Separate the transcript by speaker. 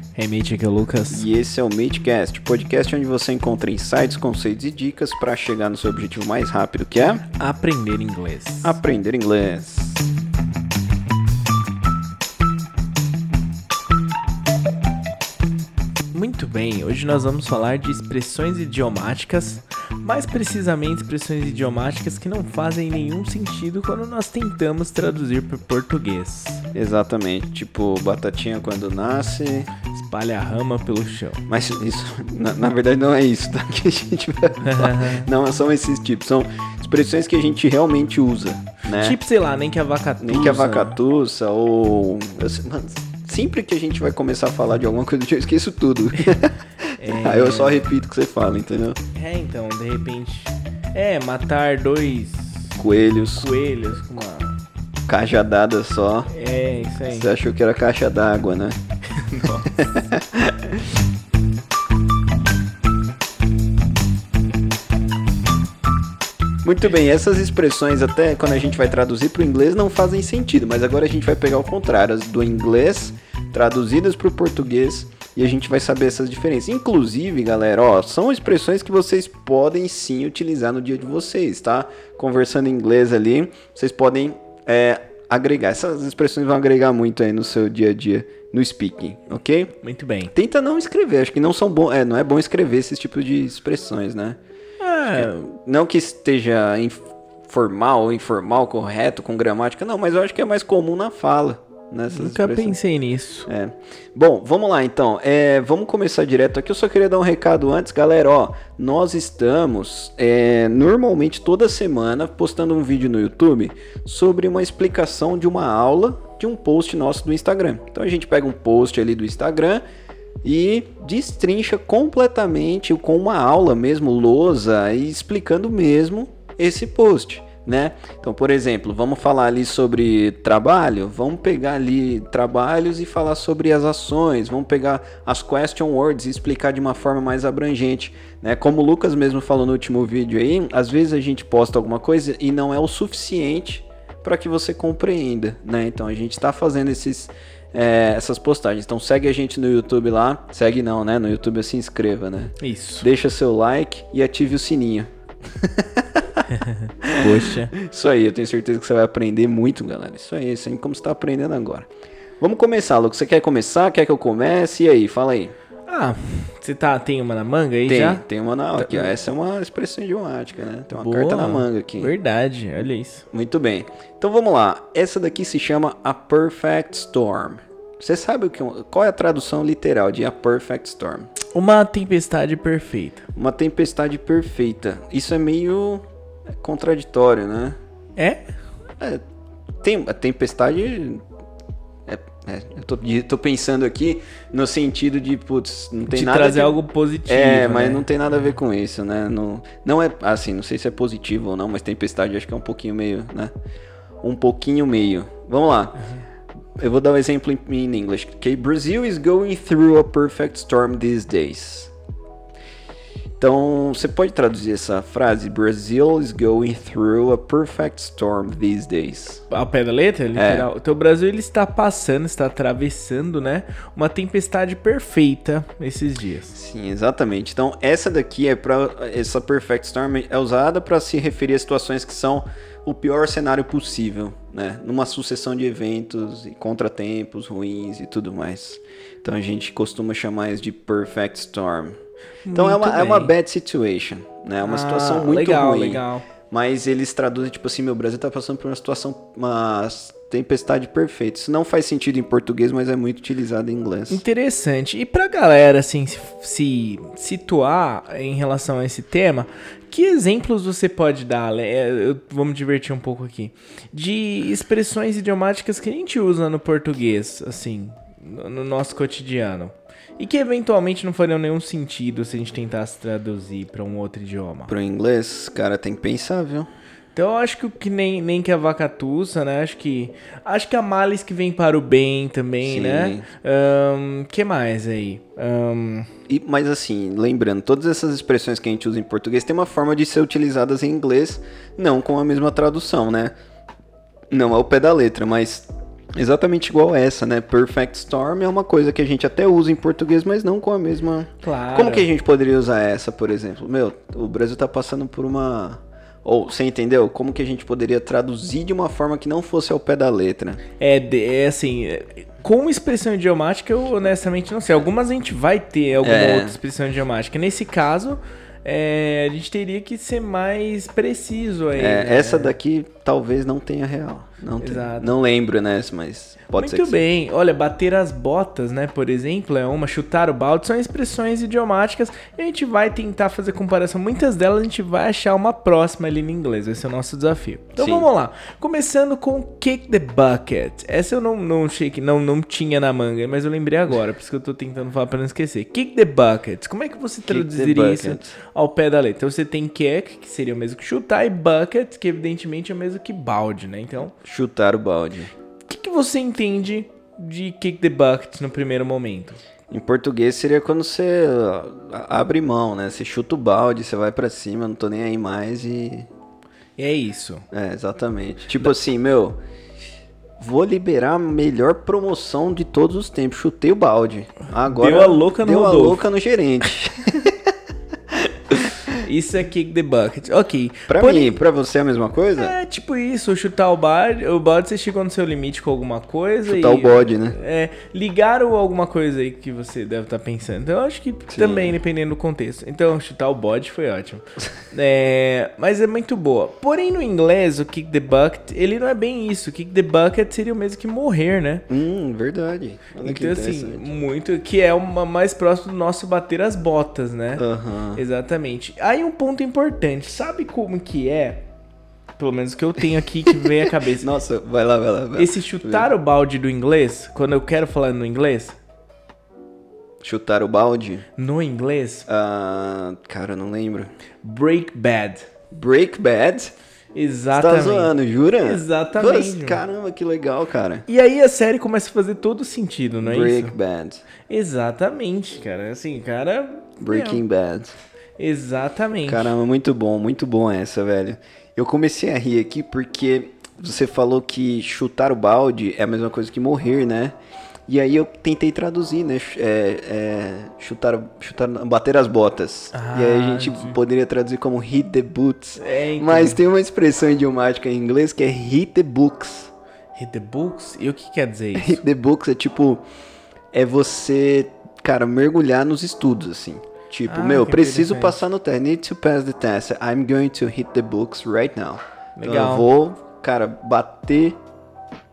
Speaker 1: Hey mate, aqui é o Lucas.
Speaker 2: E esse é o Matecast, podcast onde você encontra insights, conceitos e dicas para chegar no seu objetivo mais rápido, que é
Speaker 1: aprender inglês.
Speaker 2: Aprender inglês.
Speaker 1: Muito bem, hoje nós vamos falar de expressões idiomáticas, mais precisamente expressões idiomáticas que não fazem nenhum sentido quando nós tentamos traduzir para português.
Speaker 2: Exatamente, tipo batatinha quando nasce,
Speaker 1: espalha a rama pelo chão.
Speaker 2: Mas isso, na, na verdade não é isso, tá? Que a gente vai falar. não, são esses tipos, são expressões que a gente realmente usa, né?
Speaker 1: Tipo, sei lá, nem que a vaca tussa.
Speaker 2: Nem que a vaca tussa, ou... Sempre que a gente vai começar a falar de alguma coisa, eu esqueço tudo. Aí eu só repito o que você fala, entendeu?
Speaker 1: É, então, de repente. É, matar dois
Speaker 2: coelhos.
Speaker 1: Coelhos com uma
Speaker 2: cajadada só.
Speaker 1: É, isso aí.
Speaker 2: Você achou que era caixa d'água, né? Nossa. Muito bem, essas expressões até quando a gente vai traduzir para o inglês não fazem sentido, mas agora a gente vai pegar o contrário, as do inglês traduzidas para o português e a gente vai saber essas diferenças. Inclusive, galera, ó, são expressões que vocês podem sim utilizar no dia de vocês, tá? Conversando em inglês ali, vocês podem é, agregar. Essas expressões vão agregar muito aí no seu dia a dia no speaking, ok?
Speaker 1: Muito bem.
Speaker 2: Tenta não escrever, acho que não são bom, é, não é bom escrever esses tipos de expressões, né? É. Não que esteja formal, informal, correto, com gramática, não, mas eu acho que é mais comum na fala. Nessas
Speaker 1: Nunca pensei nisso.
Speaker 2: É. Bom, vamos lá então. É, vamos começar direto aqui. Eu só queria dar um recado antes, galera. Ó, nós estamos é, normalmente toda semana postando um vídeo no YouTube sobre uma explicação de uma aula de um post nosso do Instagram. Então a gente pega um post ali do Instagram e destrincha completamente com uma aula mesmo, lousa, e explicando mesmo esse post. Né? Então, por exemplo, vamos falar ali sobre trabalho, vamos pegar ali trabalhos e falar sobre as ações, vamos pegar as question words e explicar de uma forma mais abrangente, né? Como o Lucas mesmo falou no último vídeo aí, às vezes a gente posta alguma coisa e não é o suficiente para que você compreenda, né? Então a gente está fazendo esses é, essas postagens. Então segue a gente no YouTube lá. Segue não, né? No YouTube se inscreva, né?
Speaker 1: Isso.
Speaker 2: Deixa seu like e ative o sininho.
Speaker 1: Poxa.
Speaker 2: Isso aí, eu tenho certeza que você vai aprender muito, galera. Isso aí, assim como você está aprendendo agora. Vamos começar, Lucas. Você quer começar? Quer que eu comece? E aí, fala aí.
Speaker 1: Ah, você tá, tem uma na manga aí
Speaker 2: tem,
Speaker 1: já?
Speaker 2: Tem uma na aqui, ó. Essa é uma expressão idiomática, né? Tem uma Boa, carta na manga aqui.
Speaker 1: Verdade, olha isso.
Speaker 2: Muito bem. Então vamos lá. Essa daqui se chama A Perfect Storm. Você sabe o que, qual é a tradução literal de A Perfect Storm?
Speaker 1: Uma tempestade perfeita.
Speaker 2: Uma tempestade perfeita. Isso é meio contraditório, né?
Speaker 1: É?
Speaker 2: é tem, a tempestade é, eu tô, tô, pensando aqui no sentido de, putz, não tem
Speaker 1: de
Speaker 2: nada.
Speaker 1: trazer de... algo positivo.
Speaker 2: É, mas né? não tem nada a ver com isso, né? Não, não é assim, não sei se é positivo ou não, mas tempestade acho que é um pouquinho meio, né? Um pouquinho meio. Vamos lá. Uhum. Eu vou dar um exemplo em, inglês. Okay, Brazil is going through a perfect storm these days. Então, você pode traduzir essa frase? Brazil is going through a perfect storm these days.
Speaker 1: Ao pé da letra, literal. É. Então, o Brasil ele está passando, está atravessando, né? Uma tempestade perfeita esses dias.
Speaker 2: Sim, exatamente. Então, essa daqui é para essa perfect storm é usada para se referir a situações que são o pior cenário possível, né? Numa sucessão de eventos e contratempos ruins e tudo mais. Então, a gente costuma chamar isso de perfect storm. Então é uma, é uma bad situation, né? É uma ah, situação muito
Speaker 1: legal,
Speaker 2: ruim.
Speaker 1: Legal.
Speaker 2: Mas eles traduzem, tipo assim, meu Brasil tá passando por uma situação, uma tempestade perfeita. Isso não faz sentido em português, mas é muito utilizado em inglês.
Speaker 1: Interessante. E pra galera, assim, se, se situar em relação a esse tema, que exemplos você pode dar? É, eu, vamos divertir um pouco aqui. De expressões idiomáticas que a gente usa no português, assim, no nosso cotidiano. E que eventualmente não fariam nenhum sentido se a gente tentasse traduzir para um outro idioma.
Speaker 2: Pro inglês, cara, tem que pensar, viu?
Speaker 1: Então eu acho que, que nem, nem que a vaca tussa, né? Acho que acho que a males que vem para o bem também,
Speaker 2: Sim.
Speaker 1: né? Um, que mais aí? Um...
Speaker 2: E, mas assim, lembrando, todas essas expressões que a gente usa em português tem uma forma de ser utilizadas em inglês, não com a mesma tradução, né? Não é o pé da letra, mas exatamente igual essa, né? Perfect Storm é uma coisa que a gente até usa em português, mas não com a mesma.
Speaker 1: Claro.
Speaker 2: Como que a gente poderia usar essa, por exemplo? Meu, o Brasil tá passando por uma. Ou, você entendeu? Como que a gente poderia traduzir de uma forma que não fosse ao pé da letra?
Speaker 1: É, é assim, com expressão idiomática eu honestamente não sei. Algumas a gente vai ter alguma
Speaker 2: É.
Speaker 1: outra expressão idiomática. Nesse caso, é, a gente teria que ser mais preciso aí.
Speaker 2: É,
Speaker 1: né?
Speaker 2: essa daqui talvez não tenha real. Não, tem- não lembro, né? Mas pode ser
Speaker 1: Muito bem. Olha, bater as botas, né, por exemplo, é uma, chutar o balde, são expressões idiomáticas e a gente vai tentar fazer comparação. Muitas delas a gente vai achar uma próxima ali no inglês, esse é o nosso desafio. Então
Speaker 2: Sim.
Speaker 1: vamos lá. Começando com kick the bucket. Essa eu não, não achei que não, não tinha na manga, mas eu lembrei agora, por isso que eu tô tentando falar pra não esquecer. Kick the bucket. Como é que você traduziria isso ao pé da letra? Então você tem kick, que seria o mesmo que chutar, e bucket, que evidentemente é o mesmo que balde, né? Então,
Speaker 2: chutar o balde.
Speaker 1: o que, que você entende de kick the bucket no primeiro momento?
Speaker 2: Em português seria quando você ah, abre mão, né? Você chuta o balde, você vai pra cima, não tô nem aí mais e.
Speaker 1: É isso.
Speaker 2: É, exatamente. Tipo assim, meu. Vou liberar a melhor promoção de todos os tempos. Chutei o balde. Agora.
Speaker 1: Deu a louca no
Speaker 2: Deu a louca no gerente.
Speaker 1: Isso é kick the bucket. Ok.
Speaker 2: pra
Speaker 1: Porém-
Speaker 2: mim, pra você é a mesma coisa?
Speaker 1: É tipo isso, chutar o balde, o balde você chegou no seu limite com alguma coisa
Speaker 2: Chutar
Speaker 1: e...
Speaker 2: o bode, né?
Speaker 1: É, ligar ou alguma coisa aí que você deve estar pensando. Então, eu acho que também, dependendo do contexto. Então, chutar o bode foi ótimo. É, mas é muito boa. Porém, no inglês, o kick the bucket, ele não é bem isso. Kick the bucket seria o mesmo que morrer, né?
Speaker 2: Hum, verdade. Olha
Speaker 1: Então, assim, muito. Que é uma mais próximo do nosso bater as botas, né?
Speaker 2: Aham.
Speaker 1: Exatamente. Aí um ponto importante. Sabe como que é? Pelo menos o que eu tenho aqui que vem à cabeça.
Speaker 2: Nossa, vai lá, vai lá. Vai.
Speaker 1: Esse chutar o balde do inglês, quando eu quero falar no inglês,
Speaker 2: Chutar o balde?
Speaker 1: no inglês,
Speaker 2: Ah, cara, não lembro.
Speaker 1: break bad.
Speaker 2: Break Bad? Você tá
Speaker 1: Exatamente.
Speaker 2: zoando, jura?
Speaker 1: Exatamente.
Speaker 2: Nossa, caramba, que legal, cara.
Speaker 1: E aí a série começa a fazer todo sentido, não é
Speaker 2: Break
Speaker 1: isso?
Speaker 2: Bad.
Speaker 1: Exatamente, cara. Assim, cara.
Speaker 2: Breaking Bad.
Speaker 1: Exatamente.
Speaker 2: Caramba, muito bom, muito bom essa, velho. Eu comecei a rir aqui porque você falou que chutar o balde é a mesma coisa que morrer, né? E aí eu tentei traduzir, né? É, é, chutar, chutar, bater as botas. e aí a
Speaker 1: Ah,
Speaker 2: gente
Speaker 1: entendi.
Speaker 2: poderia traduzir como hit the boots.
Speaker 1: É.
Speaker 2: Mas tem uma expressão idiomática em inglês que é hit the books.
Speaker 1: Hit the books? E o que quer dizer isso?
Speaker 2: Hit the books é tipo. É você, cara, mergulhar nos estudos, assim. Tipo,
Speaker 1: Ah,
Speaker 2: meu, preciso passar no teste. Need to pass the test. I'm going to hit the books right now. Então
Speaker 1: Legal.
Speaker 2: eu vou, cara, bater